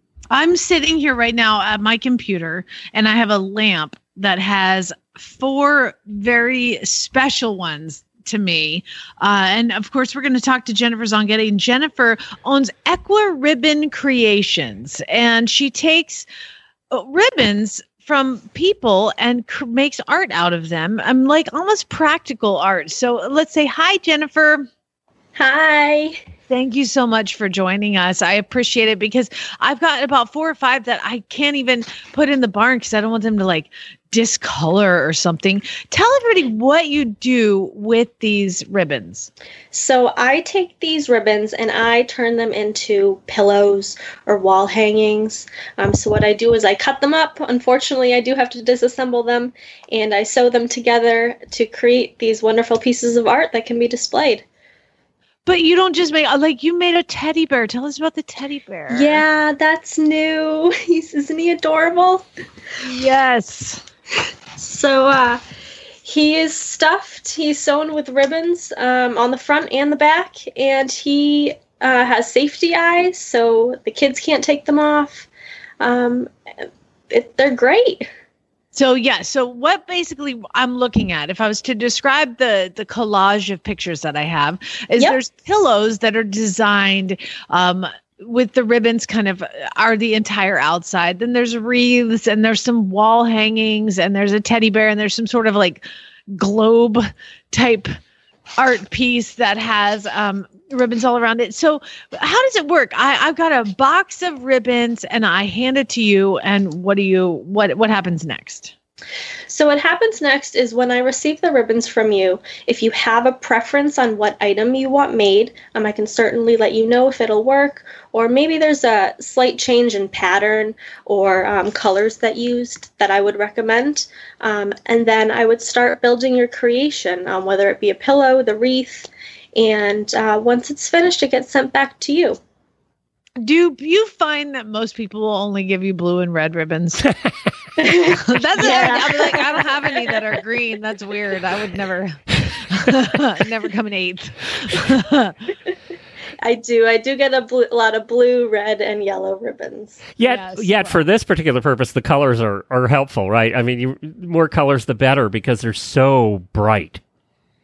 I'm sitting here right now at my computer and I have a lamp that has four very special ones to me. Uh, and of course, we're going to talk to Jennifer Zonghetti. And Jennifer owns EquiRibbon Creations, and she takes uh, ribbons from people and cr- makes art out of them. I'm like almost practical art. So let's say hi, Jennifer. Hi. Thank you so much for joining us. I appreciate it because I've got about four or five that I can't even put in the barn because I don't want them to like discolor or something. Tell everybody what you do with these ribbons. So I take these ribbons and I turn them into pillows or wall hangings. Um, so what I do is I cut them up. Unfortunately, I do have to disassemble them and I sew them together to create these wonderful pieces of art that can be displayed. But you don't just make like you made a teddy bear. Tell us about the teddy bear. Yeah, that's new. He's, isn't he adorable? Yes. So uh, he is stuffed. He's sewn with ribbons um, on the front and the back, and he uh, has safety eyes, so the kids can't take them off. Um, it, they're great. So yeah, so what basically I'm looking at, if I was to describe the the collage of pictures that I have, is Yep. there's pillows that are designed um with the ribbons kind of are the entire outside. Then there's wreaths and there's some wall hangings and there's a teddy bear and there's some sort of like globe type art piece that has um ribbons all around it. So how does it work? I, I've got a box of ribbons and I hand it to you and what do you what what happens next? So, what happens next is when I receive the ribbons from you, if you have a preference on what item you want made, um, I can certainly let you know if it'll work, or maybe there's a slight change in pattern or um, colors that used that I would recommend. Um, and then I would start building your creation, um, whether it be a pillow, the wreath, and uh, once it's finished, it gets sent back to you. Do you find that most people will only give you blue and red ribbons? That's Yeah. I'm like, I don't have any that are green. That's weird. I would never, never come in eighth. I do. I do get a, blue, a lot of blue, red, and yellow ribbons. Yet, Yes, yet for this particular purpose, the colors are, are helpful, right? I mean, you, more colors the better because they're so bright.